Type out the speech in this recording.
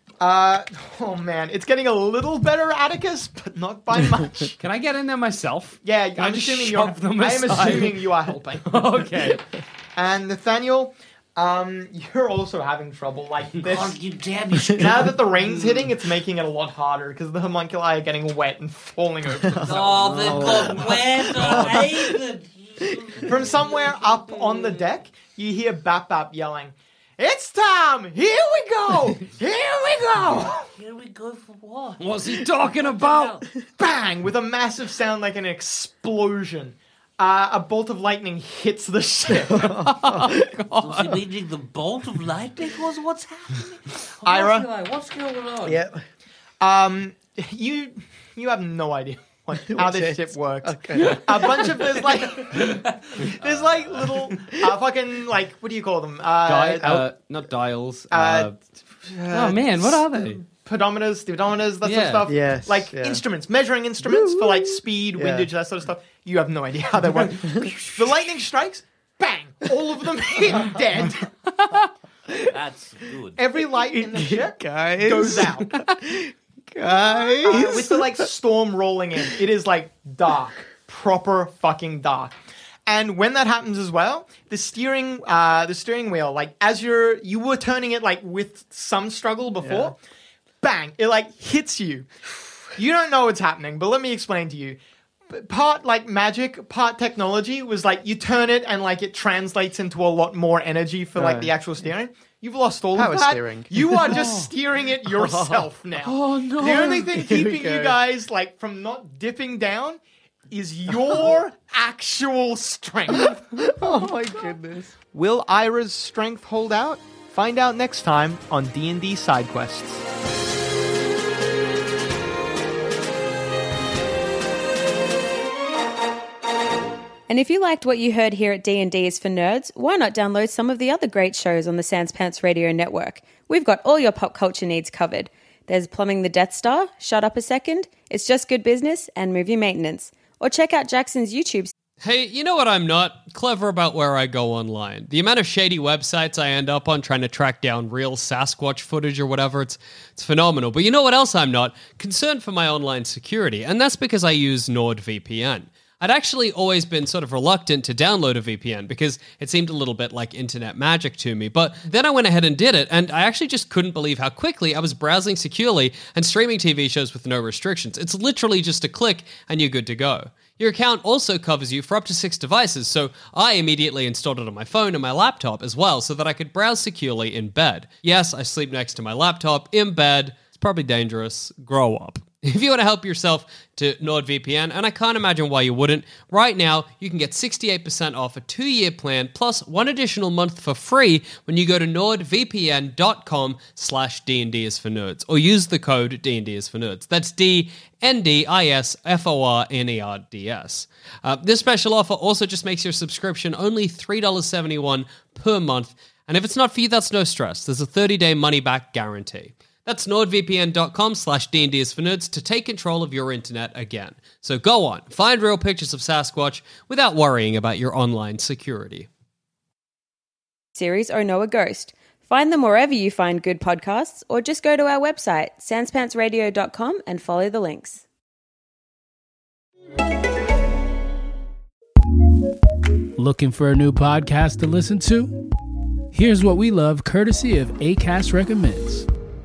Uh, oh man, it's getting a little better, Atticus, but not by much. Can I get in there myself? Yeah, I'm, I just assuming you're. shove them I am aside. assuming you are helping. Okay. and Nathaniel, um, you're also having trouble. Like Oh, this. you damn, you Now that the rain's hitting, it's making it a lot harder because the homunculi are getting wet and falling over. Oh, they've got wet. Oh, Aiden. From somewhere up on the deck, you hear Bap Bap yelling, "It's time! Here we go! Here we go!" Here we go for what? What's he talking about? bang with a massive sound like an explosion. Uh, a bolt of lightning hits the ship. Was he meaning the bolt of lightning? Was what's happening? Ira? what's going on? Yep. Um, you you have no idea what, how What's this it? ship works. Okay. A bunch of there's like there's like little uh, fucking like what do you call them? Uh, Di- uh, not dials. Uh, Uh, oh man, what are they? pedometers, speedometers, that sort of Yeah. stuff. Yes, like yeah. instruments, measuring instruments for like speed, Yeah. windage, that sort of stuff. You have no idea how they work. the lightning strikes, bang! All of them hit dead. That's good. Every light in the ship Guys. goes out. Guys. with the like storm rolling in, it is like dark. proper fucking dark. And when that happens as well, the steering, uh, the steering wheel, like as you're, you were turning it like with some struggle before, bang, it like hits you. You don't know what's happening, but let me explain to you. P- Part like magic, part technology was like you turn it and like it translates into a lot more energy for like Oh. the actual steering. You've lost all Power of that. steering. You are just steering it yourself now. Oh no! The only thing Here we keeping you go. guys like from not dipping down is your actual strength. Oh my goodness. Will Ira's strength hold out? Find out next time on D&D Side Quests. And if you liked what you heard here at D&D is for Nerds, why not download some of the other great shows on the Sans Pants Radio Network? We've got all your pop culture needs covered. There's Plumbing the Death Star, Shut Up a Second, It's Just Good Business, and Movie Maintenance. Or check out Jackson's YouTube Hey, you know what I'm not? Clever about where I go online. The amount of shady websites I end up on trying to track down real Sasquatch footage or whatever, it's it's phenomenal. But you know what else I'm not? Concerned for my online security, and that's because I use NordVPN. I'd actually always been sort of reluctant to download a VPN because it seemed a little bit like internet magic to me. But then I went ahead and did it, and I actually just couldn't believe how quickly I was browsing securely and streaming TV shows with no restrictions. It's literally just a click, and you're good to go. Your account also covers you for up to six devices, so I immediately installed it on my phone and my laptop as well so that I could browse securely in bed. Yes, I sleep next to my laptop in bed. It's probably dangerous. Grow up. If you want to help yourself to NordVPN, and I can't imagine why you wouldn't, right now you can get 68% off a two year plan plus one additional month for free when you go to nordvpn.com slash D&D is for nerds or use the code D&D is for nerds. That's D N D I S F O R N E R D S. Uh, this special offer also just makes your subscription only $3.71 per month. And if it's not for you, that's no stress. There's a 30 day money back guarantee. That's nordvpn.com slash D&D is for nerds to take control of your internet again. So go on, find real pictures of Sasquatch without worrying about your online security. series or Know a Ghost. Find them wherever you find good podcasts, or just go to our website, sanspantsradio.com, and follow the links. Looking for a new podcast to listen to? Here's what we love courtesy of ACAST Recommends.